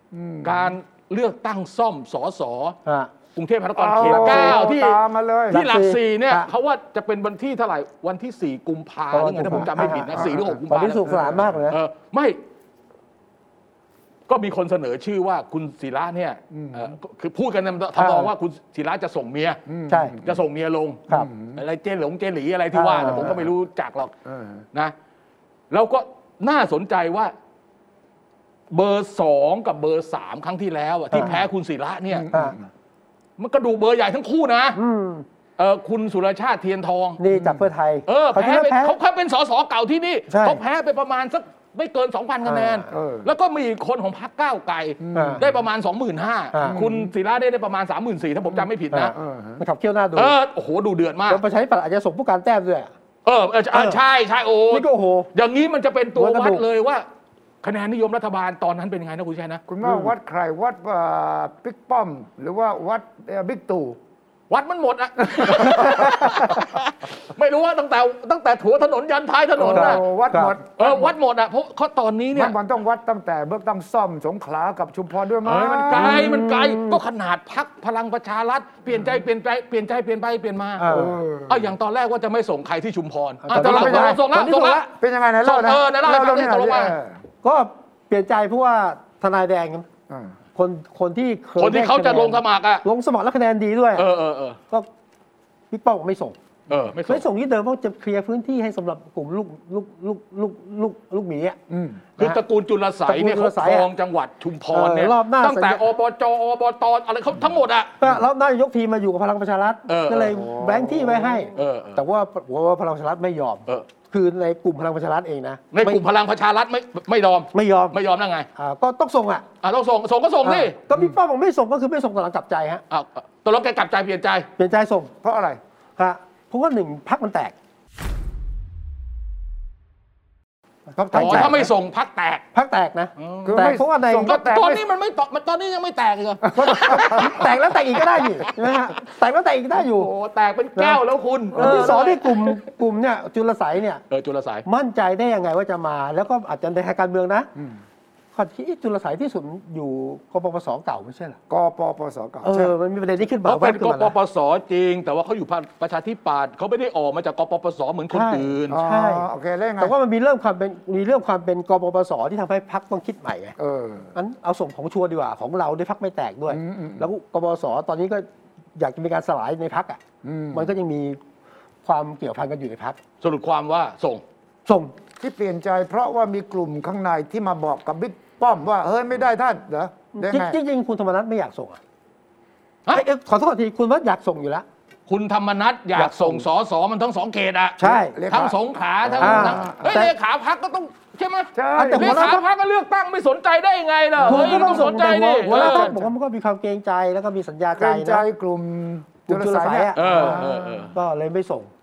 อืม การเลือกตั้งซ่อมสอสอ ฮะ กรุงเทพมหานครเขตเก้าที่ ตามมาเลย ที่หลัก หลักสี่ สี่เนี่ย ฮะ เขาว่าจะเป็นวันที่เท่าไหร่วันที่สี่กุมภา อ๋อ หรือไงถ้าผมจำไม่ผิดนะ อ่า สี่หรือหกกุม ตอน ภา นี้สนุกสนานมากเลยนะ เออไม่ ก็มีคนเสนอชื่อว่าคุณศิระเนี่ยเอ่อคือพูดกันทำนอง อ่า ว่าคุณศิระจะส่งเมีย ใช่ จะส่งเมียลง ครับ อะไรเจนหลงเจนหลีอะไรที่ว่าน่ะ อ่า ผมก็ไม่รู้จักหรอก เออ นะแล้วก็น่าสนใจว่า เบอร์สองกับเบอร์สามครั้งที่แล้วอะที่แพ้คุณศิระเนี่ย อ่ะ มันกระดูกเบอร์ใหญ่ทั้งคู่นะ อืม เออคุณสุรชาติเทียนทอง นี่จากเพื่อไทย เออ เขา แพ้ ที่ ไป แพ้ เขาเขาเป็นสสเก่าที่นี่ ใช่ เขาแพ้ไปประมาณสักไม่เกิน 2,000คะแนน เออ แล้วก็มีอีกคนของพรรคก้าวไกล อ่า ได้ประมาณ อ่า 25,000คุณศิระได้ได้ประมาณ 34,000ถ้าผมจำไม่ผิดนะ เออฮะ มันขับเคี่ยวหน้าดู เออโอ้โหดูเดือดมาก แล้วประชาธิปัตย์อาจจะส่งผู้การแต้มด้วย เออเออเออใช่ใช่โอ้ นี่ก็โอ้โห อย่างนี้มันจะเป็นตัว วัดกระ วั ดู ด ก เลยว่า คะแนนนิยมรัฐบาลตอนนั้นเป็นยังไงนะคุณชัยนะ คุณว่าวัดใครวัดเอ่อบิ๊กป้อม หรือว่าวัดเอ่อบิ๊กตู่ วัดมันหมดอะ ไม่รู้ว่าตั้งแต่ตั้งแต่ถัวถนนยันท้ายถนนนะ โอ้วัดหมด เออวัดหมดอะเพราะเขาตอนนี้เนี่ย มันต้องวัดตั้งแต่เบื้องต้งซ่อมสงขลากับชุมพรด้วยมั้ เอ้ ย ยมันไกลมันไกลก็ขนาดพักพลังประชารัฐเปลี่ยนใจเปลี่ยนใจเปลี่ยนใจเปลี่ยนไปเปลี่ยนมา เออ เออ เอาอย่างตอนแรกว่าจะไม่ส่งใครที่ชุมพร อ่ะ อ่ะแต่เรา ตอนนี้ ส่งส่งแล้ว ตอนนี้ ส่ส่งง แล้ ละ ว เป็นยังไงนะเล่านะ เออนะเล่าให้ฟัง เรื่องนี้ห ตกลง น่ ว่า อย ก็เปลี่ยนใจเพราะว่าทนายแดงครับ เออ คนคนที่เคย คนที่เขาจะลงสมัครอ่ะ ลงสมัครแล้วคะแนนดีด้วย เออเออเออ ก็พี่ป้องไม่ส่ง เออไม่ส่ง ไม่ส่งที่เดิมเพราะจะเคลียร์พื้นที่ให้สำหรับกลุ่มลูกลูกลูกลูกลูกลูกหมีอ่ะ อืม คือตระกูลจุลสายเนี่ย ตระกูลจุลเขาสาย ค อะ รองจังหวัดชุมพรเนี่ย เออรอบหน้า ตั้งแต่ สัญญา อบจอบตอะไรเขาทั้งหมดอ่ะ ก็แล้วนายกทีมมาอยู่กับพลังประชารัฐ เออ ก็เลย เออ แบ่งที่ไว้ให้ เออเออ แต่ว่าผมว่าพลังประชารัฐไม่ยอม เออ คือในกลุ่มพลังประชารัฐเองนะ ในกลุ่มพลังประชารัฐไม่ไม่ยอม ไม่ยอม ไม่ยอมแล้วไง อ่าก็ต้องส่งอ่ะ อ่ะต้องส่งส่งก็ส่งสิ อ่าก็พี่ป้อมบอกไม่ส่งก็คือไม่ส่งตอนหลังกลับใจฮะ อ่ะตกลงแกกลับใจเปลี่ยนใจ เปลี่ยนใจส่ง เพราะอะไร ฮะเพราะว่าหนึ่งพักมันแตก ครับ อ๋อถ้าไม่ส่งพักแตก พักแตกนะ คือ แต ไม่ กเพราะว่าใน ส่ง ก็ ก็แตก ตอน ไม่ นี้มันไม่ตอมันตอนนี้ยังไม่แตกเลย แตกแล้วแตกอีกก็ได้นี่ใช่ไหมฮะแตกแล้วแตกอีกก็ได้อยู่ โอ้โหแตกเป็นแก้วแล้วคุณ อันที่สองที่กลุ่มกลุ่มเนี่ยจุลสัยเนี่ย เออจุลสาย มั่นใจได้ยังไงว่าจะมา แล้วก็อาจจะในทางการเมืองนะ อืม ข้อที่จุลสายที่สุดอยู่กปปสเก่าไม่ใช่เหรอก ปปสเก่า เอ ใช่ อมันมีประเด็นนี้ขึ้นมา เขาเป็น แวบขึ้ ก นมา ป นะ ปสจริง แต่ว่าเขาอยู่พรรคประชาธิปัตย์เขาไม่ได้ออกมาจากกปปสเหมือนคน ใช่ อื่น อ๋อ ใช่ โอเคแล้วยังไง แต่ว่ามันมีเรื่องความเป็นมีเรื่องความเป็นกปปสที่ทำให้พักต้องคิดใหม่ไง เออ อันเอาส่งของชัวร์ดีกว่าของเราด้วยพักไม่แตกด้วย อืมอืม แล้วกปปสตอนนี้ก็อยากจะมีการสลายในพักอ่ะ อืม มันก็ยังมีความเกี่ยวพันกันอยู่ในพัก สรุปความว่าส่ง ส่ง ที่เปลี่ยนใจเพราะว่ามีกลุ่มข้างในที่มาบอกกับบิ๊กป้อมว่าเฮ้ยไม่ได้ท่านเหรอได้ไง จริงจริงๆคุณธรรมนัฐไม่อยากส่งอ่ะ ฮะ เอ้ยเอ้ยขอโทษทีคุณว่าอยากส่งอยู่แล้ว คุณธรรมนัฐอยากส่งสอสอมันทั้งสองเขตอะ ใช่ เลขา ทั้งสงขลาทั้ง อ่า ทั้งเฮ้ย แต่ เลขาพักก็ต้องใช่ไหม ใช่ แต่ เล หัวหน้า ขา พรรค พักก็เลือกตั้งไม่สนใจได้ยังไงล่ะ คุ เฮ้ ณ ย ก็ ต้ ต้อ อง ง ส่ ส ง น ใจ ใจ ดิ ดิ หัวหน้าพัก เออ ผมว่ามันก็มีความเกรงใจแล้วก็มีสัญญา เก ใจ รงใจ นะ กลุ่ม กลุ่มจุลสาย จุ อะ เออเอ อ่า อเออ ก็เลยไม่ส่ง